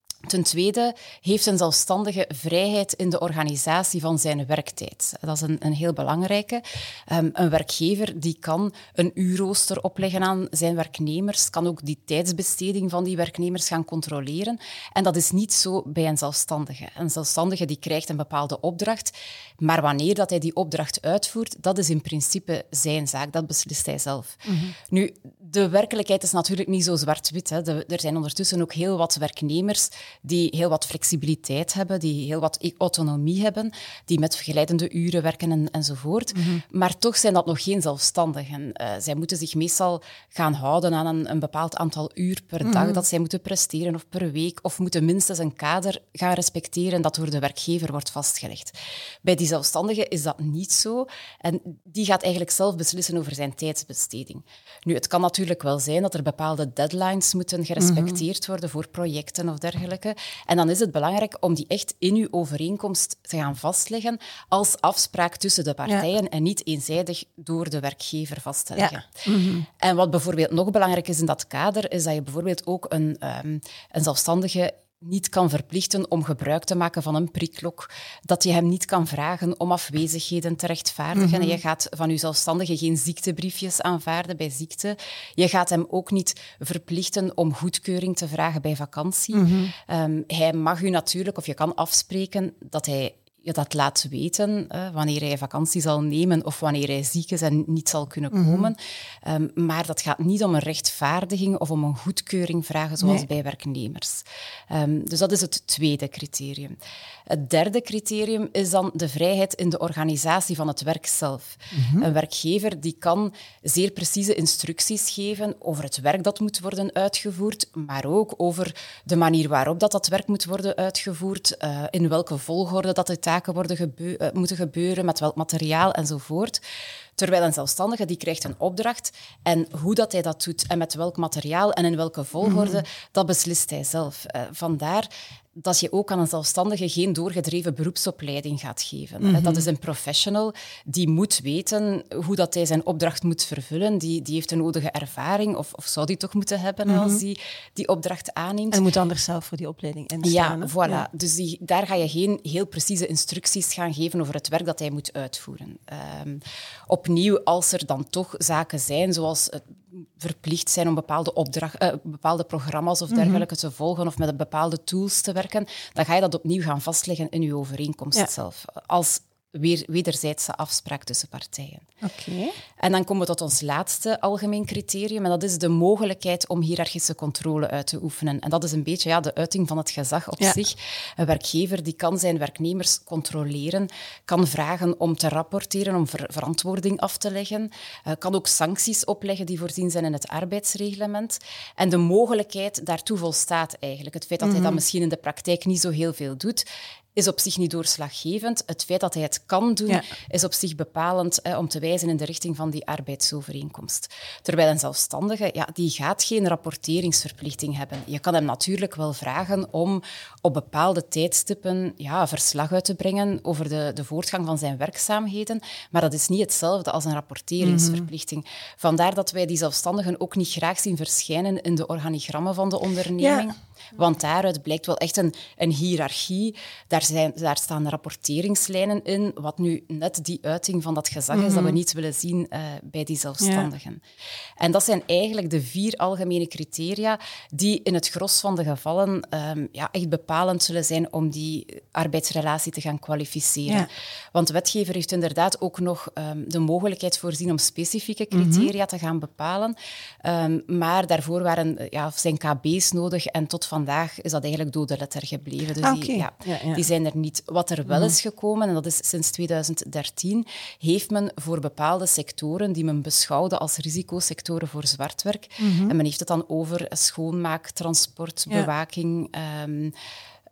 Ten tweede heeft een zelfstandige vrijheid in de organisatie van zijn werktijd. Dat is een, een heel belangrijke. Um, een werkgever die kan een uurrooster opleggen aan zijn werknemers, kan ook die tijdsbesteding van die werknemers gaan controleren. En dat is niet zo bij een zelfstandige. Een zelfstandige die krijgt een bepaalde opdracht, maar wanneer dat hij die opdracht uitvoert, dat is in principe zijn zaak. Dat beslist hij zelf. Mm-hmm. Nu, de werkelijkheid is natuurlijk niet zo zwart-wit. Er zijn ondertussen ook heel wat werknemers die heel wat flexibiliteit hebben, die heel wat autonomie hebben, die met vergeleidende uren werken en, enzovoort. Mhm. Maar toch zijn dat nog geen zelfstandigen. Uh, zij moeten zich meestal gaan houden aan een, een bepaald aantal uur per dag mhm. dat zij moeten presteren of per week, of moeten minstens een kader gaan respecteren dat door de werkgever wordt vastgelegd. Bij die zelfstandige is dat niet zo en die gaat eigenlijk zelf beslissen over zijn tijdsbesteding. Nu, het kan natuurlijk wel zijn dat er bepaalde deadlines moeten gerespecteerd mhm. worden voor projecten of dergelijke. En dan is het belangrijk om die echt in uw overeenkomst te gaan vastleggen als afspraak tussen de partijen en niet eenzijdig door de werkgever vast te leggen. Mhm. En wat bijvoorbeeld nog belangrijk is in dat kader, is dat je bijvoorbeeld ook een, um, een zelfstandige niet kan verplichten om gebruik te maken van een prikklok, dat je hem niet kan vragen om afwezigheden te rechtvaardigen. Mhm. Je gaat van je zelfstandige geen ziektebriefjes aanvaarden bij ziekte. Je gaat hem ook niet verplichten om goedkeuring te vragen bij vakantie. Mhm. Ehm, hij mag u natuurlijk, of je kan afspreken dat hij je dat laat weten wanneer hij vakantie zal nemen of wanneer hij ziek is en niet zal kunnen mhm. komen. Ehm, maar dat gaat niet om een rechtvaardiging of om een goedkeuring vragen zoals bij werknemers. Um, dus dat is het tweede criterium. Het derde criterium is dan de vrijheid in de organisatie van het werk zelf. Mhm. Een werkgever die kan zeer precieze instructies geven over het werk dat moet worden uitgevoerd, maar ook over de manier waarop dat, dat werk moet worden uitgevoerd, uh, in welke volgorde dat de worden uh, moeten gebeuren, met welk materiaal enzovoort. Terwijl een zelfstandige die krijgt een opdracht en hoe dat hij dat doet en met welk materiaal en in welke volgorde, mhm. dat beslist hij zelf. Uh, vandaar dat je ook aan een zelfstandige geen doorgedreven beroepsopleiding gaat geven. Mhm. Dat is een professional die moet weten hoe dat hij zijn opdracht moet vervullen. Die, die heeft een nodige ervaring, of, of zou die toch moeten hebben als hij die, die opdracht aanneemt. En moet anders zelf voor die opleiding instaan. Ja, voilà. Dus die, daar ga je geen heel precieze instructies gaan geven over het werk dat hij moet uitvoeren. Um, opnieuw, als er dan toch zaken zijn, zoals het verplicht zijn om bepaalde, opdracht, uh, bepaalde programma's of mhm. dergelijke te volgen of met bepaalde tools te werken, dan ga je dat opnieuw gaan vastleggen in je overeenkomst zelf. Als weer, wederzijdse afspraak tussen partijen. Oké. En dan komen we tot ons laatste algemeen criterium, en dat is de mogelijkheid om hiërarchische controle uit te oefenen. En dat is een beetje ja, de uiting van het gezag op zich. Een werkgever die kan zijn werknemers controleren, kan vragen om te rapporteren, om verantwoording af te leggen, uh, kan ook sancties opleggen die voorzien zijn in het arbeidsreglement. En de mogelijkheid daartoe volstaat eigenlijk. Het feit dat hij dat mhm. misschien in de praktijk niet zo heel veel doet, is op zich niet doorslaggevend. Het feit dat hij het kan doen, is op zich bepalend om te wijzen in de richting van die arbeidsovereenkomst. Terwijl een zelfstandige, ja, die gaat geen rapporteringsverplichting hebben. Je kan hem natuurlijk wel vragen om op bepaalde tijdstippen ja, verslag uit te brengen over de, de voortgang van zijn werkzaamheden, maar dat is niet hetzelfde als een rapporteringsverplichting. Mhm. Vandaar dat wij die zelfstandigen ook niet graag zien verschijnen in de organigrammen van de onderneming. Want daaruit blijkt wel echt een, een hiërarchie. Daar, zijn, daar staan rapporteringslijnen in, wat nu net die uiting van dat gezag is dat we mhm. niet willen zien uh, bij die zelfstandigen. En dat zijn eigenlijk de vier algemene criteria die in het gros van de gevallen um, ja, echt bepalend zullen zijn om die arbeidsrelatie te gaan kwalificeren. Want de wetgever heeft inderdaad ook nog um, de mogelijkheid voorzien om specifieke criteria te gaan bepalen. Um, maar daarvoor waren, ja, zijn KB's nodig en tot vandaag is dat eigenlijk dode letter gebleven. Dus die, ja, die zijn er niet. Wat er wel mhm. is gekomen, en dat is sinds 2013, heeft men voor bepaalde sectoren die men beschouwde als risicosectoren voor zwartwerk, mm en men heeft het dan over schoonmaak, transport, bewaking, um,